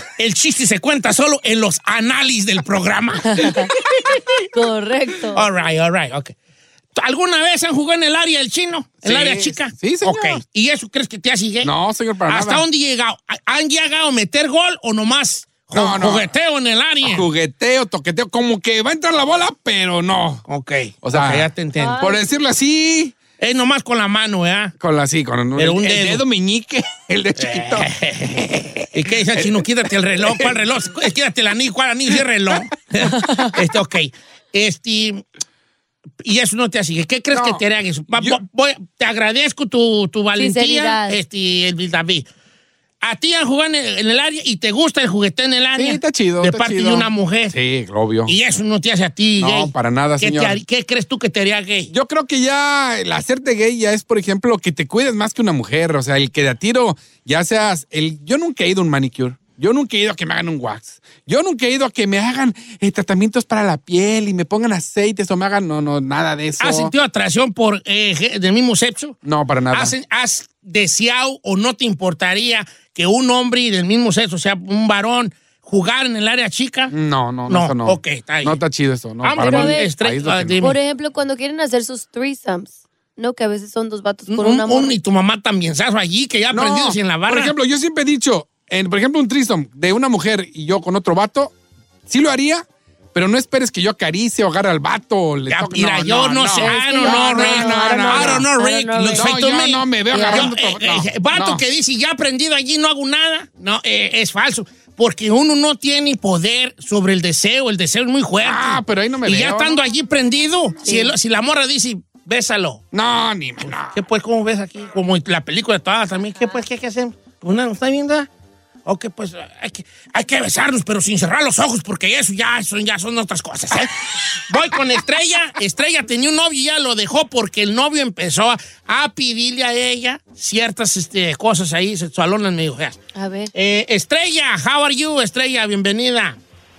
el chiste se cuenta solo en los análisis del programa. Correcto. All right, all right, ok. ¿Alguna vez han jugado en el área del chino? ¿En el Sí, área chica? sí, señor. Ok. ¿Y eso crees que te hace gay? No, señor, para ¿Hasta nada. dónde he llegado? ¿Han llegado a meter gol o nomás ju- No, no. jugueteo en el área? Jugueteo, toqueteo, como que va a entrar la bola, pero no. ok. O sea, ok, ya te entiendo. Por decirlo así, Es nomás con la mano, ¿verdad? con la sí, con Pero un el, el dedo. Eh. meñique, el de chiquito. ¿Y qué dice el chino? Quítate el reloj. ¿Cuál reloj? Eh, Quítate el anillo. ¿Cuál anillo? Sí, el reloj. este, ok. Este... Y eso no te hace. gay. ¿Qué crees No. que te haría eso? Va- Yo- voy- te agradezco tu, tu valentía, Sinceridad. este, el David. A ti han jugado en el, en el área y te gusta el juguete en el área. Sí, está chido, De está parte de chido. una mujer. Sí, obvio. Y eso no te hace a ti No, gay. para nada, ¿Qué, señor. te haría- qué crees tú que te haría gay? Yo creo que ya el hacerte gay ya es, por ejemplo, que te cuides más que una mujer. O sea, el que de a tiro ya seas. El, yo nunca he ido a un manicure. Yo nunca he ido a que me hagan un wax. Yo nunca he ido a que me hagan eh, tratamientos para la piel y me pongan aceites o me hagan. No, no, nada de eso. ¿Has sentido atracción por eh, ge- del mismo sexo? No, para nada. ¿Has, has deseado o no te importaría que un hombre del mismo sexo, o sea, un varón, jugar en el área chica? No, no, no. No, eso no. ok, está bien. Ah, No está chido eso. No, Vamos para con mí, estre- ahí es lo ah, que no. dime. Por ejemplo, cuando quieren hacer sus threesomes, ¿no? Que a veces son dos vatos Un, con una un- morra. y tu mamá también, ¿sabes? Allí, que ya No, aprendidos en la barra. Por ejemplo, yo siempre he dicho, en, por ejemplo, un tristom de una mujer y yo con otro vato, sí lo haría, pero no esperes que yo acaricie o agarre al vato. o le Ya, toque. mira, yo no, sé. ah, I don't know, no, no, Rick. no, no, I don't know, no, Rick. no, no, Looks no, like to yo me. no me veo Yo, agarrando eh, to- no, eh, vato no. que dice, ya aprendido allí, no hago nada. No, eh, es falso. Porque uno no tiene poder sobre el deseo. El deseo es muy fuerte. Ah, pero ahí no me Y veo, ya estando ¿no? allí prendido, si, el- si la morra dice, bésalo. No, ni no. ¿Qué pues? ¿Cómo ves aquí? Como la película todas también. ¿Qué pues? ¿Qué hay que hacer? ¿Una no está viendo? Ok, pues hay que, hay que besarnos, pero sin cerrar los ojos, porque eso ya son, ya son otras cosas, ¿eh? Voy con Estrella. Estrella tenía un novio y ya lo dejó porque el novio empezó a, a pedirle a ella ciertas este, cosas ahí, sexualonas, me dijo. feas. A ver. Eh, Estrella, how are you, Estrella? Bienvenida.